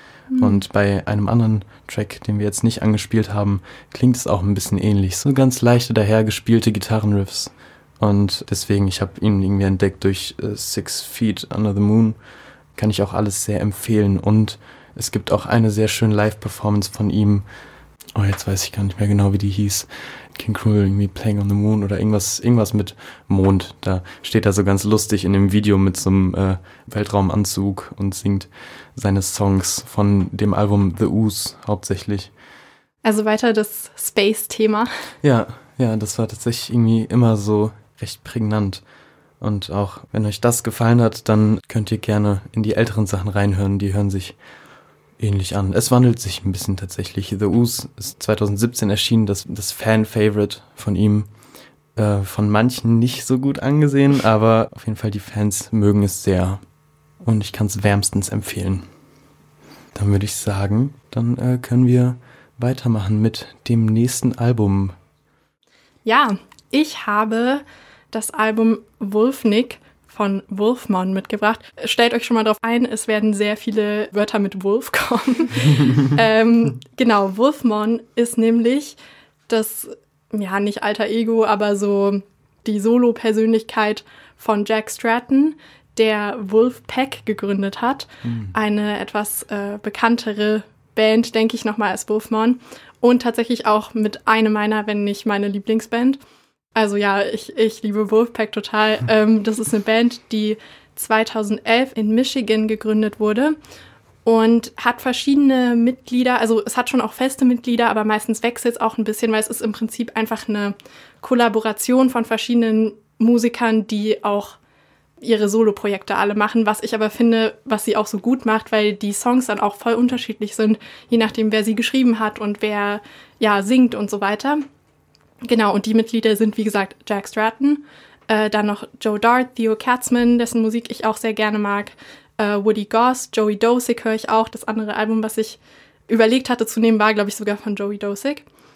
Und bei einem anderen Track, den wir jetzt nicht angespielt haben, klingt es auch ein bisschen ähnlich. So ganz leichte dahergespielte Gitarrenriffs. Und deswegen, ich habe ihn irgendwie entdeckt durch äh, Six Feet Under the Moon. Kann ich auch alles sehr empfehlen. Und es gibt auch eine sehr schöne Live-Performance von ihm. Oh, jetzt weiß ich gar nicht mehr genau, wie die hieß. King Cruel, irgendwie Playing on the Moon oder irgendwas, irgendwas mit Mond. Da steht er so ganz lustig in dem Video mit so einem äh, Weltraumanzug und singt seine Songs von dem Album The Ooze hauptsächlich. Also weiter das Space-Thema. Ja, ja, das war tatsächlich irgendwie immer so recht prägnant. Und auch wenn euch das gefallen hat, dann könnt ihr gerne in die älteren Sachen reinhören. Die hören sich ähnlich an. Es wandelt sich ein bisschen tatsächlich. The Ooze ist 2017 erschienen, das, das Fan-Favorite von ihm. Äh, von manchen nicht so gut angesehen, aber auf jeden Fall die Fans mögen es sehr. Und ich kann es wärmstens empfehlen. Dann würde ich sagen, dann äh, können wir weitermachen mit dem nächsten Album. Ja, ich habe das Album Wolfnik von Wolfmon mitgebracht. Stellt euch schon mal drauf ein, es werden sehr viele Wörter mit Wolf kommen. ähm, genau, Wolfmon ist nämlich das, ja, nicht alter Ego, aber so die Solo-Persönlichkeit von Jack Stratton, der Wolfpack gegründet hat. Eine etwas äh, bekanntere Band, denke ich nochmal, als Wolfmon. Und tatsächlich auch mit einer meiner, wenn nicht meine Lieblingsband. Also ja, ich, ich liebe Wolfpack total. Ähm, das ist eine Band, die 2011 in Michigan gegründet wurde und hat verschiedene Mitglieder. Also es hat schon auch feste Mitglieder, aber meistens wechselt es auch ein bisschen, weil es ist im Prinzip einfach eine Kollaboration von verschiedenen Musikern, die auch ihre Soloprojekte alle machen, was ich aber finde, was sie auch so gut macht, weil die Songs dann auch voll unterschiedlich sind, je nachdem, wer sie geschrieben hat und wer ja singt und so weiter. Genau, und die Mitglieder sind, wie gesagt, Jack Stratton, äh, dann noch Joe Dart, Theo Katzman, dessen Musik ich auch sehr gerne mag, äh, Woody Goss, Joey Dosick höre ich auch. Das andere Album, was ich überlegt hatte zu nehmen, war, glaube ich, sogar von Joey Dosick.